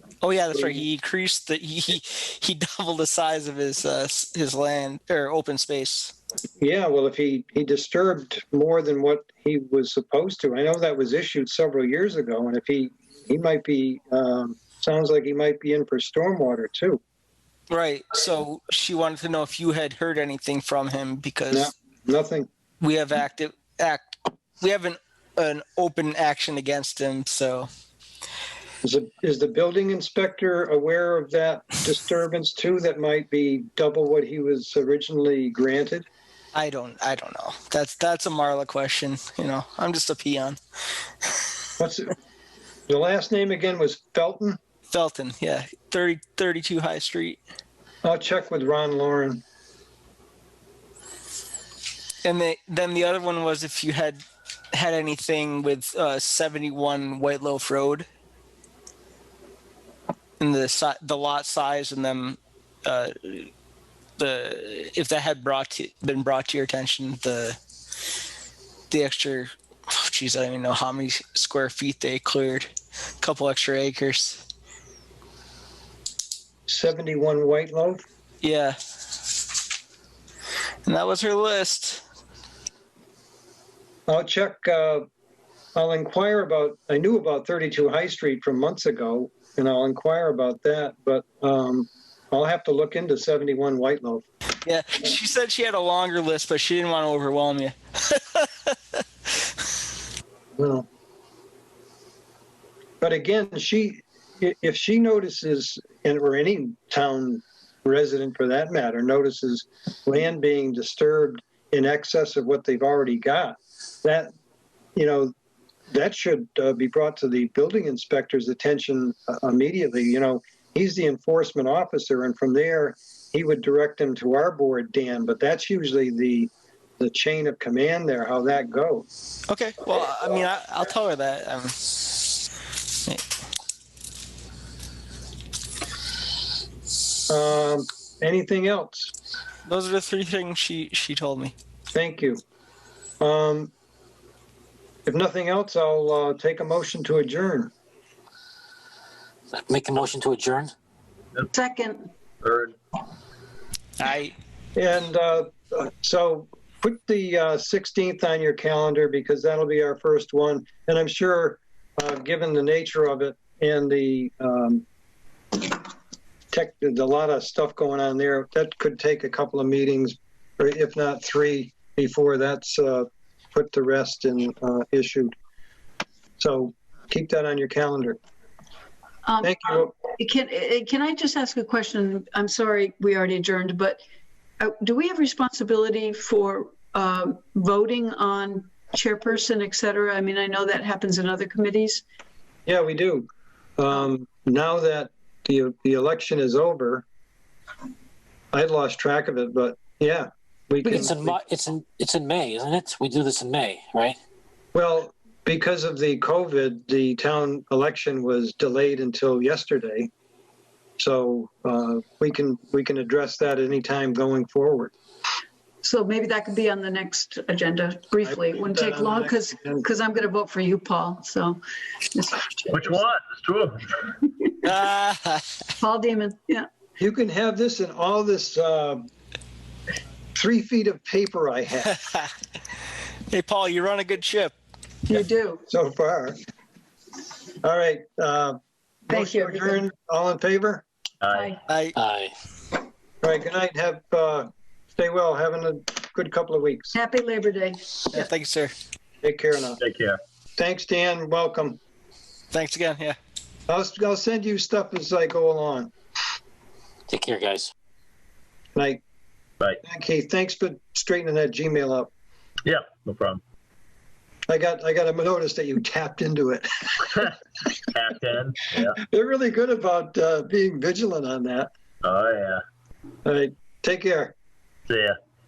Oh yeah, that's right. He increased the he he- he doubled the size of his uh, s- his land or open space. yeah, well, if he, he disturbed more than what he was supposed to, I know that was issued several years ago, and if he, he might be, um, sounds like he might be in for stormwater too. Right. So she wanted to know if you had heard anything from him because No. Nothing, we have active act we have an an open action against him. So Is, the is the building inspector aware of that disturbance too, that might be double what he was originally granted? I don't I don't know. That's that's a Marla question. You know, I'm just a peon. What's, it- the last name again was Felton? Felton, yeah, 30, 32 High Street, I'll check with Ron Lauren. and the, then the other one was if you had had anything with uh, seventy one White Loaf Road, and the si- the lot size and them. Uh, the if that had brought to, been brought to your attention the the extra oh geez I don't even know how many square feet they cleared a couple extra acres 71 White Loaf? yeah and that was her list I'll check, uh, I'll inquire about, I knew about 32 High Street from months ago, and I'll inquire about that, but, um, I'll have to look into 71 White Loaf. Yeah, she said she had a longer list, but she didn't want to overwhelm you. Well, but again, she, i- if she notices, and or any town resident for that matter, notices land being disturbed in excess of what they've already got, that, you know, that should uh, be brought to the building inspector's attention uh, immediately. You know, he's the enforcement officer, and from there, he would direct them to our board, Dan. But that's usually the the chain of command there, how that goes. Okay. Well, I mean, I, I'll tell her that. Um, Um, anything else? those are the three things she she told me. Thank you. Um, if nothing else, I'll uh, take a motion to adjourn. Make a motion to adjourn? Second, Third. I And uh, so put the uh, 16th on your calendar because that'll be our first one. And I'm sure, uh, given the nature of it and the um, tech, there's a lot of stuff going on there, that could take a couple of meetings, or if not three, before that's uh, put to rest and uh, issued. So keep that on your calendar. um, Thank you. can, eh, can I just ask a question? I'm sorry, we already adjourned, but uh, do we have responsibility for um, voting on chairperson, et cetera? I mean, I know that happens in other committees. Yeah, we do. Um, now that the, the election is over, I lost track of it, but yeah, we It's in, can, Mar- it's in, it's in May, isn't it? We do this in May, right? well, because of the COVID, the town election was delayed until yesterday. So, uh, we can, we can address that anytime going forward. So maybe that could be on the next agenda briefly. It wouldn't I put that take on the long next because, agenda. because I'm going to vote for you, Paul. So. Mr. Chair. Which one? There's two of them. ah, Paul Damon, yeah. You can have this and all this, uh, three feet of paper I have hey Paul, you run a good ship. You do. so far. All right, uh. Thank you, motion adjourned. All in favor? Aye. I Aye. All right, good night. Have, uh, stay well. Having a good couple of weeks. Happy Labor Day. yeah, thank you, sir. Take care now. Take care. Thanks, Dan. Welcome. Thanks again. Yeah. I'll, I'll send you stuff as I go along. Take care, guys. Night. Bye. Keith, thanks for straightening that Gmail up. Yeah, no problem. I got, I got a notice that you tapped into it. Half ten. Yeah. They're really good about, uh, being vigilant on that. Oh, yeah. All right. Take care. See ya.